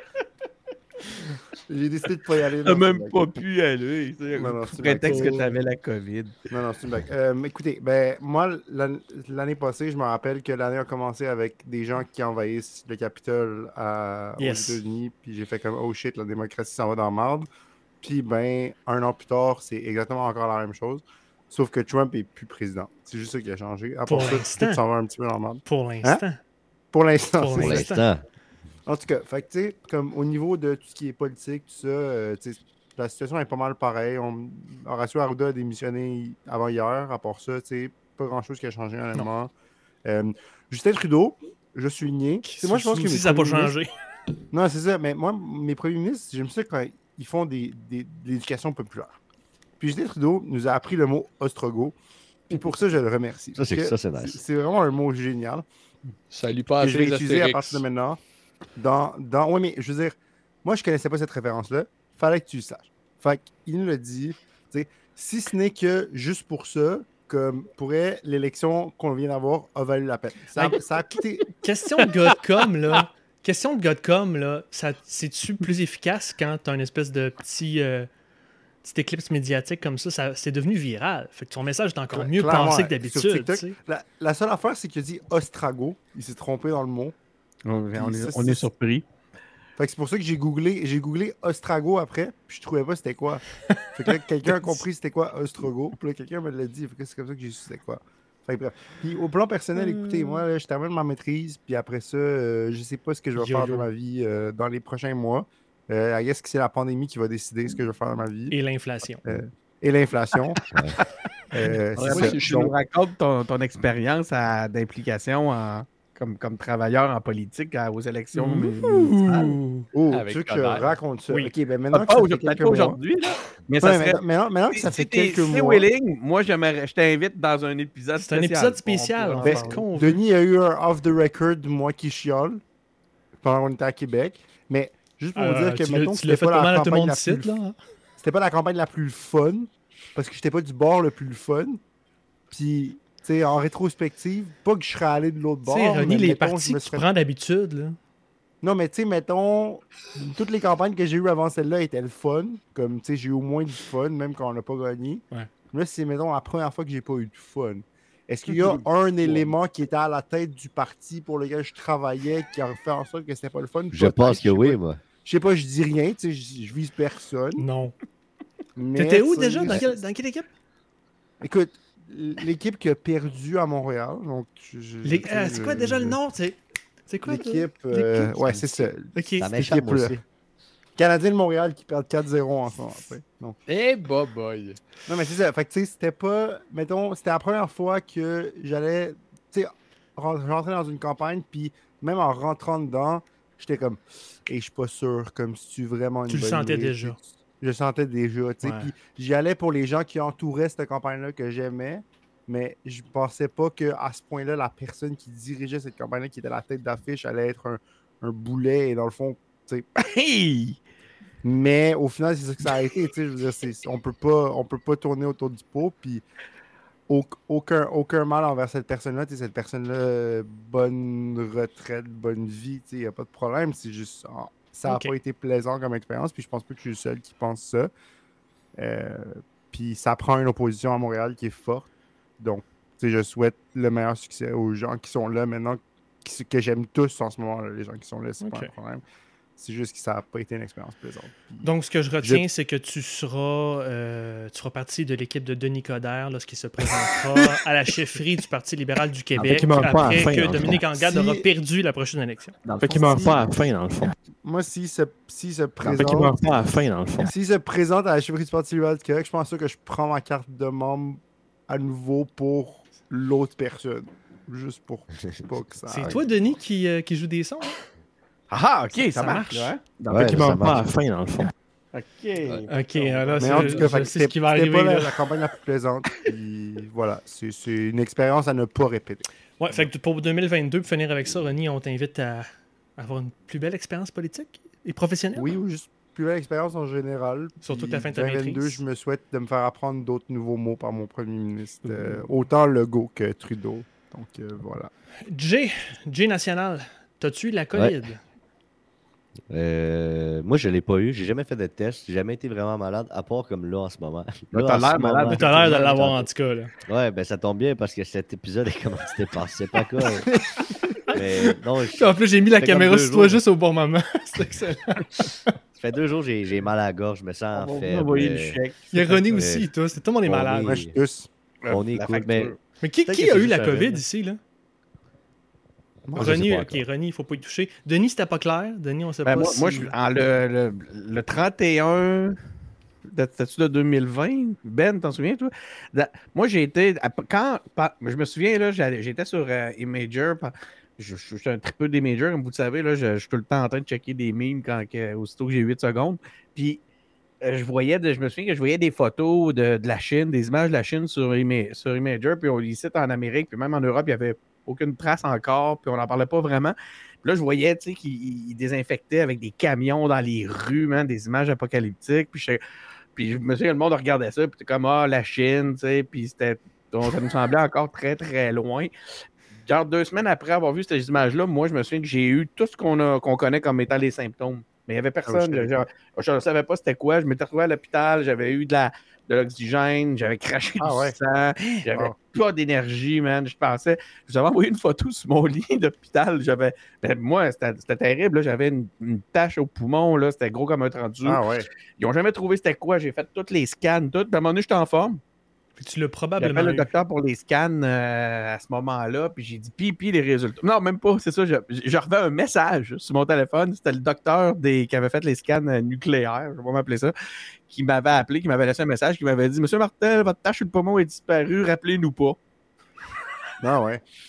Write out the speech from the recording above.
J'ai décidé de pas y aller. T'as même pas pu y aller. Non, non, prétexte que t'avais la COVID. Non, non, c'est une blague. Euh, écoutez, ben, moi, l'an- l'année passée, je me rappelle que l'année a commencé avec des gens qui envahissent le Capitole à- Yes. aux États-Unis. Puis j'ai fait comme, oh shit, la démocratie s'en va dans la marde. Puis, ben, un an plus tard, c'est exactement encore la même chose. Sauf que Trump est plus président. C'est juste ça qui a changé. À Pour part ça, l'instant. tout s'en va un petit peu dans la marde. Pour l'instant. Pour l'instant, Pour l'instant. en tout cas, fait que, comme au niveau de tout ce qui est politique, tout ça, euh, la situation est pas mal pareille. On... Horacio Arruda a démissionné avant hier. À part ça, pas grand-chose qui a changé, honnêtement. Euh, Justin Trudeau, je suis sais, moi, je pense que si ça n'a pas changé? Non, c'est ça. Mais moi, mes premiers ministres, j'aime ça quand ils font des, des- de l'éducation populaire. Puis Justin Trudeau nous a appris le mot ostrogo. Puis pour ça, je le remercie. Ça, c'est- nice. C'est vraiment un mot génial Ça lui passe que je vais les utiliser à partir de maintenant. Dans, dans... Oui, mais je veux dire, moi, je connaissais pas cette référence-là. Fallait que tu le saches. Fait qu'il nous l'a dit. Si ce n'est que juste pour ça, comme pourrait l'élection qu'on vient d'avoir a valu la peine. Ça, a coûté. Question de gars de com, là. Question de gars de com, là. C'est-tu plus efficace quand t'as une espèce de petit, euh, petit éclipse médiatique comme ça? ça c'est devenu viral. Fait que ton message est encore Ouais, mieux pensé que d'habitude. TikTok. tu sais. La, la seule affaire, c'est qu'il a dit ostrago. Il s'est trompé dans le mot. On, est, c'est- on est surpris. Fait que c'est pour ça que j'ai googlé, j'ai googlé Ostrago après, puis je trouvais pas c'était quoi. Fait que là, quelqu'un a compris c'était quoi Ostrogo, puis là, quelqu'un me l'a dit, fait que c'est comme ça que j'ai su c'était quoi. Fait que bref. Puis au plan personnel, écoutez, Hmm. moi, là, je termine ma maîtrise, puis après ça, euh, je sais pas ce que je vais faire de Yo-yo. ma vie euh, dans les prochains mois. Euh, I guess que c'est la pandémie qui va décider ce que je vais faire de ma vie. Et l'inflation. Et l'inflation. Euh, Ouais, nous racontes ton, ton expérience d'implication en- comme, comme travailleur en politique à- aux élections municipales. Ouh. oh, Avec tu veux que je raconte ça? Oui. Ok, ben maintenant Pas, que ça fait aujourd'hui- quelques peut-être pas mois. aujourd'hui, mais Ouais, ça serait... maintenant, que ça Si fait quelques mois. willing, moi, je t'invite dans un épisode C'est un spécial. épisode spécial. Ben. Denis a eu un off the record, moi qui chiale, pendant qu'on était à Québec. Mais juste pour vous Euh, dire que, tu l'as- mettons, tu c'était pas, la campagne la plus... hein? C'était pas la campagne la plus fun, parce que j'étais pas du bord le plus fun. Puis, tu sais, en rétrospective, pas que je serais allé de l'autre Tu bord. sais, Ronnie, mais les parties que tu prends d'habitude, là. Non, mais tu sais, mettons, toutes les campagnes que j'ai eues avant celle-là étaient le fun. Comme, tu sais, j'ai eu au moins du fun, même quand on n'a pas gagné. Ouais. Là, c'est, mettons, la première fois que j'ai pas eu de fun. Est-ce qu'il y a un élément qui était à la tête du parti pour lequel je travaillais qui a fait en sorte que c'était pas le fun? Je pense que oui, pas. moi. Je sais pas, je dis rien, tu sais, je, je vise personne. Non. mais, T'étais où déjà? Dans quelle, dans quelle équipe? Écoute, l'équipe qui a perdu à Montréal, donc... euh, c'est quoi déjà le nom? C'est c'est quoi? L'équipe... euh, L'équipe? ouais, c'est ça. Ok. Ça m'échappe équipe-là. aussi. Canadien de Montréal qui perd 4-0 en ce moment. tu sais. Donc, Eh, bah, boy. Non, mais c'est ça. Fait que, tu sais, c'était pas. Mettons, c'était la première fois que j'allais. Tu sais, ren- rentrer dans une campagne, puis même en rentrant dedans, j'étais comme. Et je suis pas sûr, comme si tu vraiment une Tu le sentais idée. déjà. Je le sentais déjà, tu sais. Ouais. Puis j'y allais pour les gens qui entouraient cette campagne-là que j'aimais, mais je pensais pas qu'à ce point-là, la personne qui dirigeait cette campagne-là, qui était la tête d'affiche, allait être un, un boulet, et dans le fond, tu sais, Hey! Mais au final, c'est ça que ça a été. Je veux dire, on peut pas, on peut pas tourner autour du pot. Puis au- aucun, aucun mal envers cette personne-là. Cette personne-là, bonne retraite, bonne vie. Il n'y a pas de problème. C'est juste, ça n'a pas été plaisant comme expérience. Puis je pense pas que je suis le seul qui pense ça. Euh, puis ça prend une opposition à Montréal qui est forte. Donc je souhaite le meilleur succès aux gens qui sont là maintenant, que j'aime tous en ce moment, les gens qui sont là, c'est pas un problème. C'est juste que ça n'a pas été une expérience plaisante. Puis- Donc, ce que je retiens, c'est que tu seras, euh, tu feras partie de l'équipe de Denis Coderre lorsqu'il se présentera à la chefferie du Parti libéral du Québec qu'il meurt pas à la après fin, que Dominique. Anglade Si- aura perdu la prochaine élection. Dans le fait qu'il meurt pas à la fin, dans le fond. Moi, s'il se, s'il se Dans le fait présente. qu'il meurt pas à la fin, dans le fond. S'il se présente à la chefferie du Parti libéral du Québec, je pense que je prends ma carte de membre à nouveau pour l'autre personne. Juste pour pas que ça. C'est toi, Denis, qui, euh, qui joue des sons. hein? Ah, ok, ça, Ça marche. marche. Dans Ouais, meurt pas à la marche. fin, dans le fond. Ok. Ok, alors Mais en c'est ce qui va arriver. pas la, là. la campagne la plus plaisante. puis voilà, c'est une expérience à ne pas répéter. Ouais, fait que pour 2022, pour finir avec ça, Ronnie, on t'invite à avoir une plus belle expérience politique et professionnelle? Oui, ou juste plus belle expérience en général. Surtout que la fin de ta 2022, maîtrise. je me souhaite de me faire apprendre d'autres nouveaux mots par mon premier ministre. euh, autant Legault que Trudeau. Donc euh, voilà. J, J national, t'as-tu la COVID? Euh, moi, je l'ai pas eu. J'ai jamais fait de test. J'ai jamais été vraiment malade, à part comme là en ce moment. Là, t'as en l'air malade. Mais t'as l'air de l'avoir en tout cas. Là. Ouais, ben ça tombe bien parce que cet épisode est comment c'était passé. C'est pas quoi. Mais non, je- En plus, j'ai mis la fait caméra sur toi jours. juste au bon moment. C'est excellent. ça fait deux jours que j'ai j'ai mal à la gorge. Je me sens On euh, chèque. Il y a Euh, aussi, toi. C'est tout le monde est on malade. est- Moi, je suis tous. On est La cool, mais qui, a eu la COVID ici, là? Pas ok. Ronnie, il faut pas y toucher. Denis, c'était pas clair. Denis, on sait Ben, pas moi, si... moi, je suis en le, le, le 31 de, c'était-tu de 2020. Ben, t'en souviens, toi? Moi, j'ai été. Quand, je me souviens, là, j'étais sur euh, Imager. pa- Je, je- je suis un tripeux d'Imager, comme vous le savez. Là, je, je suis tout le temps en train de checker des memes quand, que- aussitôt que j'ai 8 secondes. Puis, euh, je voyais, de- je me souviens que je voyais des photos de, de la Chine, des images de la Chine sur, Ima- sur Imager. Puis, on les cite en Amérique, puis même en Europe, il n'y avait aucune trace encore, puis on n'en parlait pas vraiment. Puis là, je voyais, qu'ils ils désinfectaient avec des camions dans les rues, des images apocalyptiques. Puis, je, me souviens, le monde regardait ça, puis c'était comme, ah, la Chine, tu sais, puis c'était, donc, ça nous semblait encore très, très loin. Genre, deux semaines après avoir vu ces images-là, moi, je me souviens que j'ai eu tout ce qu'on qu'on connaît comme étant les symptômes. Mais il n'y avait personne. je ne savais pas c'était quoi. Je m'étais retrouvé à l'hôpital, j'avais eu de la de l'oxygène, j'avais craché Ah du ouais. sang, j'avais Ah. pas d'énergie, man. Je pensais, je vous avais envoyé une photo sur mon lit d'hôpital. J'avais, ben, moi, c'était terrible. J'avais une, une tache au poumon, là. C'était gros comme un 30 Ah ouais. Ils n'ont jamais trouvé c'était quoi. J'ai fait tous les scans, tout. Puis à un moment donné, j'étais en forme. Puis tu l'as probablement J'appelle le eu. docteur pour les scans euh, à ce moment-là, puis j'ai dit puis les résultats. Non, même pas, c'est ça. Je, je revais un message sur mon téléphone. C'était le docteur des, qui avait fait les scans euh, nucléaires, je vais m'appeler ça, qui m'avait appelé, qui m'avait laissé un message, qui m'avait dit Monsieur Martel, votre tâche sur le poumon est disparue, rappelez-nous pas. Ah ouais.